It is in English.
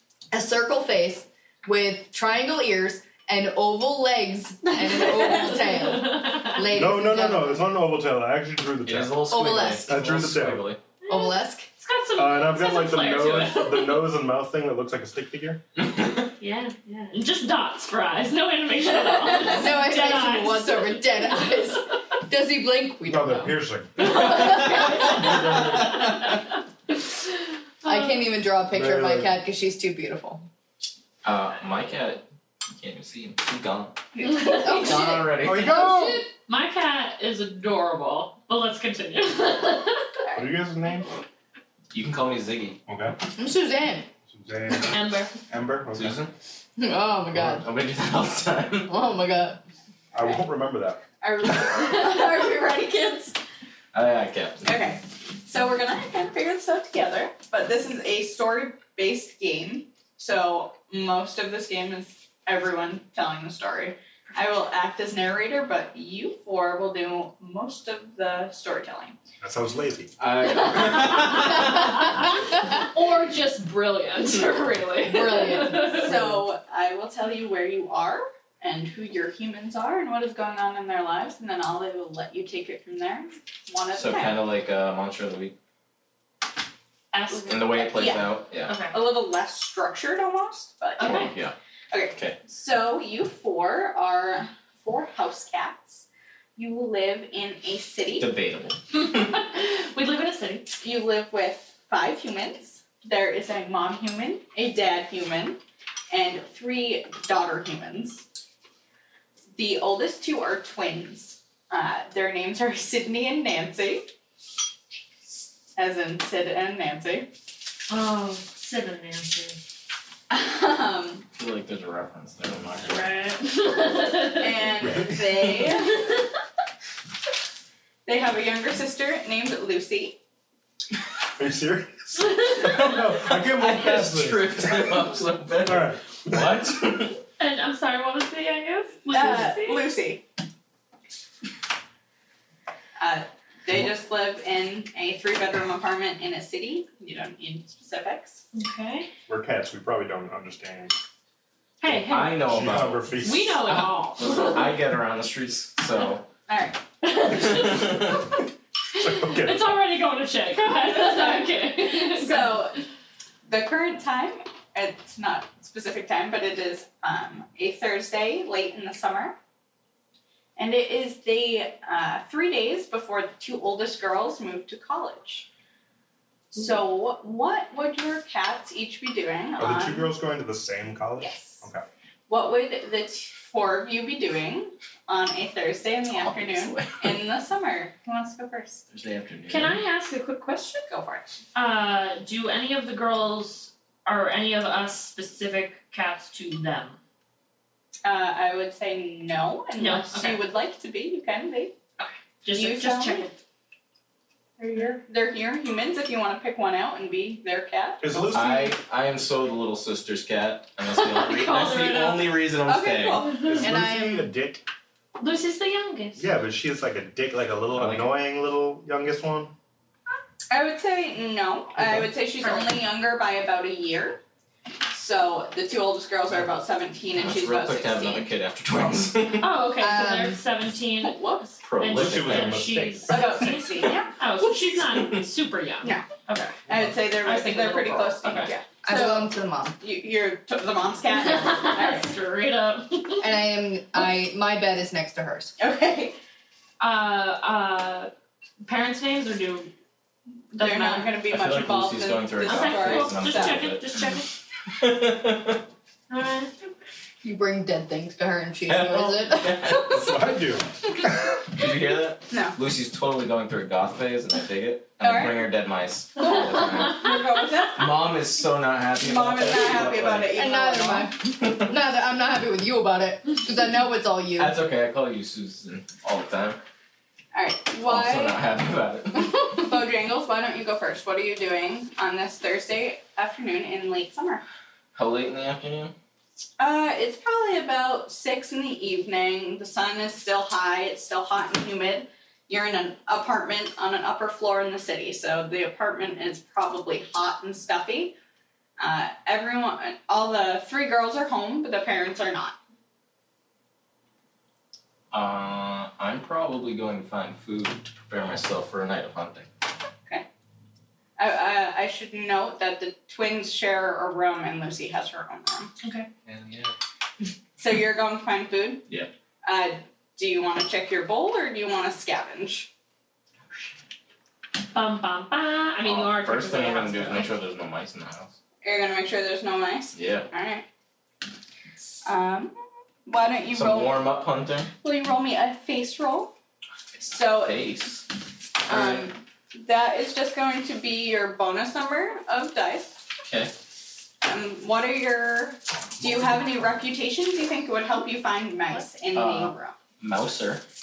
a circle face with triangle ears and oval legs and an oval tail. Ladies No, no, and no, no. gentlemen. It's not an oval tail. I actually drew the It is a tail. Oh, little squiggly. Obelisk. I drew the It's a little Ovalesque. Oh, It's got Uh, some. and I've it's got like the some flair nose, to it. the nose and mouth thing that looks like a stick figure. squiggly. Yeah, yeah. And just dots for eyes. No animation at all. No, I Dead mentioned eyes. once over dead eyes. Does he blink? We no, don't they're know. piercing. I can't even draw a picture of my Really? cat because she's too beautiful. uh, my cat, you can't even see him. He's gone. Oh, He's gone shit. already. Oh, you Oh, go. shit. My cat is adorable, but let's continue. What are you guys' names? You can call me Ziggy. Okay. I'm Suzanne. Suzanne. Amber. Ember. Okay. Susan? Oh my god. I'm gonna do that all the time. Oh my god. I won't remember that. Are we, are we ready, kids? I, I kept. Okay, so we're gonna kind of figure this out together, but this is a story based game, so most of this game is everyone telling the story. I will act as narrator, but you four will do most of the storytelling. That sounds lazy. I... or just brilliant, really. Brilliant. So I will tell you where you are and who your humans are and what is going on in their lives, and then I'll I will let you take it from there, one at so a time. kind of like uh, Monster of the Week. Ask. And the way it plays Yeah. out. Yeah. Okay. A little less structured almost, but Okay. Yeah. So you four are four house cats. You live in a city. Debatable. we live in a city. You live with five humans. There is a mom human, a dad human, and three daughter humans. The oldest two are twins. Uh, their names are Sydney and Nancy, as in Sid and Nancy. Oh, Sid and Nancy. Um, I feel like there's a reference there. I'm not gonna- Right. and they they have a younger sister named Lucy. Are you serious? I don't know. I can't I move past just this. tripped him up so bad. All right. What? and I'm sorry, what was the youngest? Was Uh, it Lucy? Lucy. Uh, they just live in a three-bedroom apartment in a city. You don't need specifics. Okay. We're cats. We probably don't understand. Hey, hey. I know about. Geography. we know it all. Listen, I get around the streets, so. All right. Okay. It's already going to shit. Go ahead. okay. So the current time, it's not specific time, but it is um, a Thursday late in the summer. And it is the uh, three days before the two oldest girls move to college. So what, what would your cats each be doing Are the two on- girls going to the same college? Yes. Okay. What would the t- four of you be doing on a Thursday in the afternoon in the summer? Who wants to go first? Thursday afternoon. Can I ask a quick question? Go for it. Uh, do any of the girls or any of us specific cats to them? Uh, I would say no, unless okay. you would like to be, you can be. Just You tell just check me. it. They're here. They're here, humans. If you want to pick one out and be their cat. Is Lucy? I, I am so the little sister's cat, and that's the only, re- Called that's her the out. only reason I'm okay, staying. cool. Is Lucy And I am- a dick? Lucy's the youngest. Yeah, but she's like a dick, like a little I like it. annoying little youngest one. I would say no. I would say she's Perfect. only younger by about a year. So the two oldest girls are about seventeen, and It's she's real about quick to have another sixteen. kid after twins. Oh, okay. So Um, they're 17. Oh, whoops. And, Lucy Prolific. was a and mistake. she's About sixteen. Yeah. Oh, so she's not super young. No. Okay. I would say they're I was thinking they're pretty little girl. close to Okay. each. Yeah. I So- belong to the mom. You, you're t- the mom's cat. Straight up. And I am I my bed is next to hers. All right. Okay. Uh, uh, parents' names or do They're doesn't not matter. going to be I feel much like involved Lucy's in going through a this dark story. Okay, phase, cool. and I'm Just fine check with it. it. Just check it. All right. You bring dead things to her and she Hell ignores it. That's what I do. Did you hear that? No. Lucy's totally going through a goth phase, and I dig it. And I Alright. bring her dead mice. all the time. We're All going with that. Mom is so not happy. Mom about is not happy about it. and even neither though- am I. Neither I'm not happy with you about it. Because I know it's all you. That's okay. I call you Susan all the time. All right. Also Why? not happy about it. Bojangles, why don't you go first? What are you doing on this Thursday afternoon in late summer? How late in the afternoon? Uh, it's probably about six in the evening. The sun is still high. It's still hot and humid. You're in an apartment on an upper floor in the city, so the apartment is probably hot and stuffy. Uh, everyone, all the three girls are home, but the parents are not. Uh, I'm probably going to find food to prepare myself for a night of hunting. I, I, I should note that the twins share a room, and Lucy has her own room. Hell yeah. So you're going to find food? Yeah. Uh, do you want to check your bowl or do you want to scavenge? Bum bum bum. I mean, you are Oh, First thing technically I'm gonna do is a hospital. make sure there's no mice in the house. You're going to make sure there's no mice? Yeah. Alright. Um, why don't you Some roll? warm up hunting. Will you roll me a face roll? Oh. So, Face. um, that is just going to be your bonus number of dice. Okay. Um, what are your. Do you have any reputations you think would help you find mice in Uh, the room? Mouser.